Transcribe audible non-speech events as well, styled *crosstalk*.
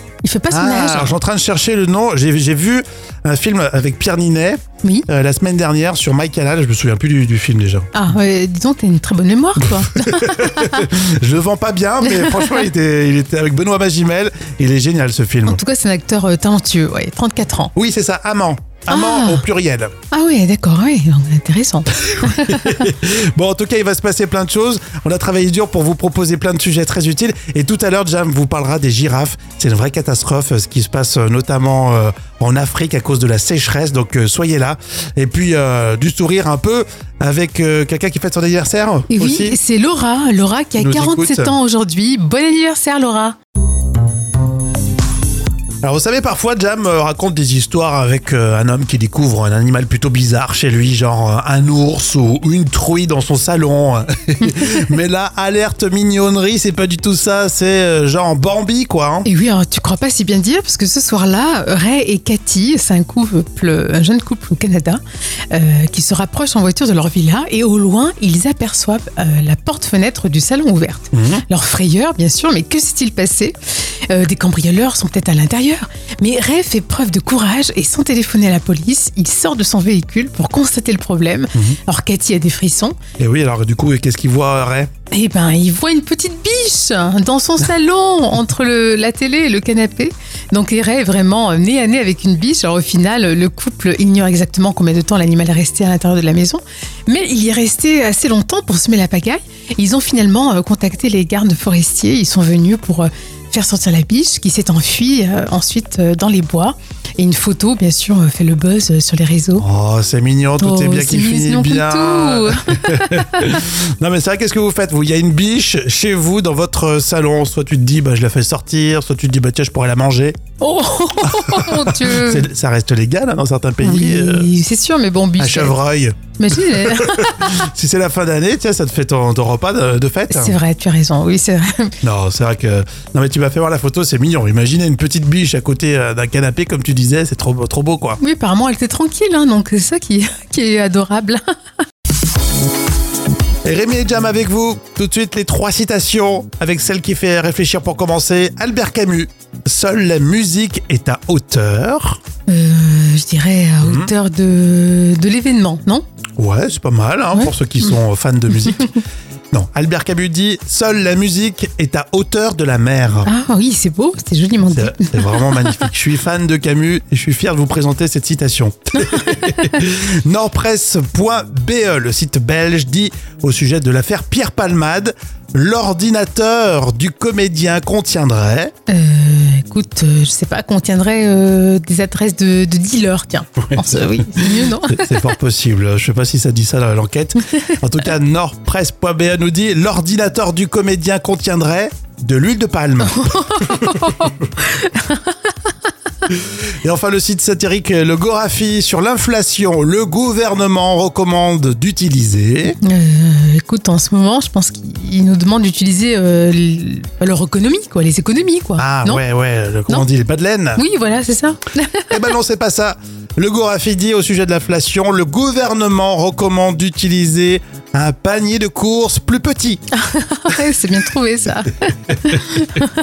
Il fait pas son Ah, âge. alors, je suis en train de chercher le nom. J'ai j'ai vu un film avec Pierre Ninet Oui. euh, la semaine dernière sur MyCanal. Je me souviens plus du, du film déjà. Ah, ouais, dis donc, t'as une très bonne *laughs* mémoire, quoi. Je le vends pas bien, mais *laughs* franchement, il était, il était avec Benoît Magimel. Il est génial ce film. en tout cas, c'est un acteur euh, talentueux. Ouais, 34 ans. Oui, c'est ça, Amant. Amant Ah. au pluriel. Ah ouais, d'accord. Ouais, donc, intéressant. Bon, en tout cas, il va se passer plein de choses. On a travaillé dur pour vous proposer plein de sujets très utiles. Et tout à l'heure, Jam vous parlera des girafes. C'est une vraie catastrophe, euh, ce qui se passe euh, notamment euh, en Afrique à cause de la sécheresse. Donc, euh, soyez là. Et puis, euh, du sourire un peu avec euh, quelqu'un qui fête son anniversaire Et aussi. oui, c'est Laura. Laura qui a Nous 47 écoute. ans aujourd'hui. Bon anniversaire, Laura. Alors vous savez parfois Jam euh, raconte des histoires avec euh, un homme qui découvre un animal plutôt bizarre chez lui, genre euh, un ours ou une truie dans son salon. *laughs* Mais là, alerte mignonnerie, c'est pas du tout ça, c'est euh, genre Bambi quoi. hein. Et oui, alors, tu crois pas si bien dire, parce que ce soir-là, Ray et Cathy, c'est un couple, un jeune couple au Canada, euh, qui se rapprochent en voiture de leur villa, et au loin, ils aperçoivent euh, la porte-fenêtre du salon ouverte. Mhm. Leur frayeur, bien sûr, mais que s'est-il passé Euh, Des cambrioleurs sont peut-être à l'intérieur. Mais Ray fait preuve de courage et sans téléphoner à la police, il sort de son véhicule pour constater le problème. Alors Cathy a des frissons, Et oui, alors du coup, qu'est-ce qu'il voit Ray Eh ben, il voit une petite biche dans son salon, *laughs* entre le- la télé et le canapé. Donc, il est vraiment euh, nez à nez avec une biche. Alors, au final, le couple ignore exactement combien de temps l'animal est resté à l'intérieur de la maison. Mais il y est resté assez longtemps pour semer la pagaille. Ils ont finalement euh, contacté les gardes forestiers. Ils sont venus pour euh, faire sortir la biche qui s'est enfuie euh, ensuite euh, dans les bois. Et une photo, bien sûr, euh, fait le buzz euh, sur les réseaux. Oh, c'est mignon, tout est Oh, bien c'est qui finit mignon comme bien. *laughs* tout. Non mais c'est vrai, qu'est-ce que vous faites vous Il y a une biche chez vous dans votre salon. Soit tu te dis bah je la fais sortir, soit tu te dis bah tiens je pourrais la manger. Oh mon Dieu C'est- Ça reste légal hein, dans certains pays. euh, Mm. Oui, c'est sûr, mais bon, biche. un chevreuil. *laughs* Imagine, euh, Si c'est la fin d'année, tiens, ça te fait ton, ton repas de, de fête. c'est vrai, tu as raison. Oui, c'est vrai. Non, c'est vrai que. Non, mais tu m'as fait voir la photo, c'est mignon. Imaginez une petite biche à côté euh, d'un canapé, comme tu disais, c'est trop, trop beau, quoi. Oui, apparemment, elle était tranquille, hein, donc c'est ça qui, qui est adorable. hein. Et Rémi et Jam avec vous. Tout de suite, les trois citations, avec celle qui fait réfléchir pour commencer. Albert Camus. Seule la musique est à hauteur. Euh, je dirais à Mhm. hauteur de, de l'événement, non Ouais, c'est pas mal, hein, Ouais. pour ceux qui sont fans de musique. *laughs* Non, Albert Camus dit Seule la musique est à hauteur de la mer. Ah oui, c'est beau, c'était joliment dit. C'est c'est vraiment magnifique. Je suis fan de Camus et je suis fier de vous présenter cette citation. Nordpresse.be, le site belge, dit au sujet de l'affaire Pierre Palmade L'ordinateur du comédien contiendrait. Euh, écoute, euh, je sais pas, contiendrait euh, des adresses de, de *laughs* dealers, tiens. Je pense, euh, oui, c'est mieux, non C'est- C'est fort possible. Je sais pas si ça dit ça dans l'enquête. En tout cas, Nordpresse.be nous dit L'ordinateur du comédien contiendrait de l'huile de *laughs* palme. Et enfin, le site satirique euh, Le Gorafi sur l'inflation, le gouvernement recommande d'utiliser. Euh, Écoute, en ce moment, je pense qu'ils nous demandent d'utiliser euh, l- leur économie, quoi, les économies, quoi. Ah non ouais, ouais, le, comment Non. on dit, les pas de *laughs* laine. Oui, voilà, c'est ça. Eh ben non, c'est pas ça. Le Gorafi dit au sujet de l'inflation, le gouvernement recommande d'utiliser un panier de courses plus petit. c'est bien trouvé, ça.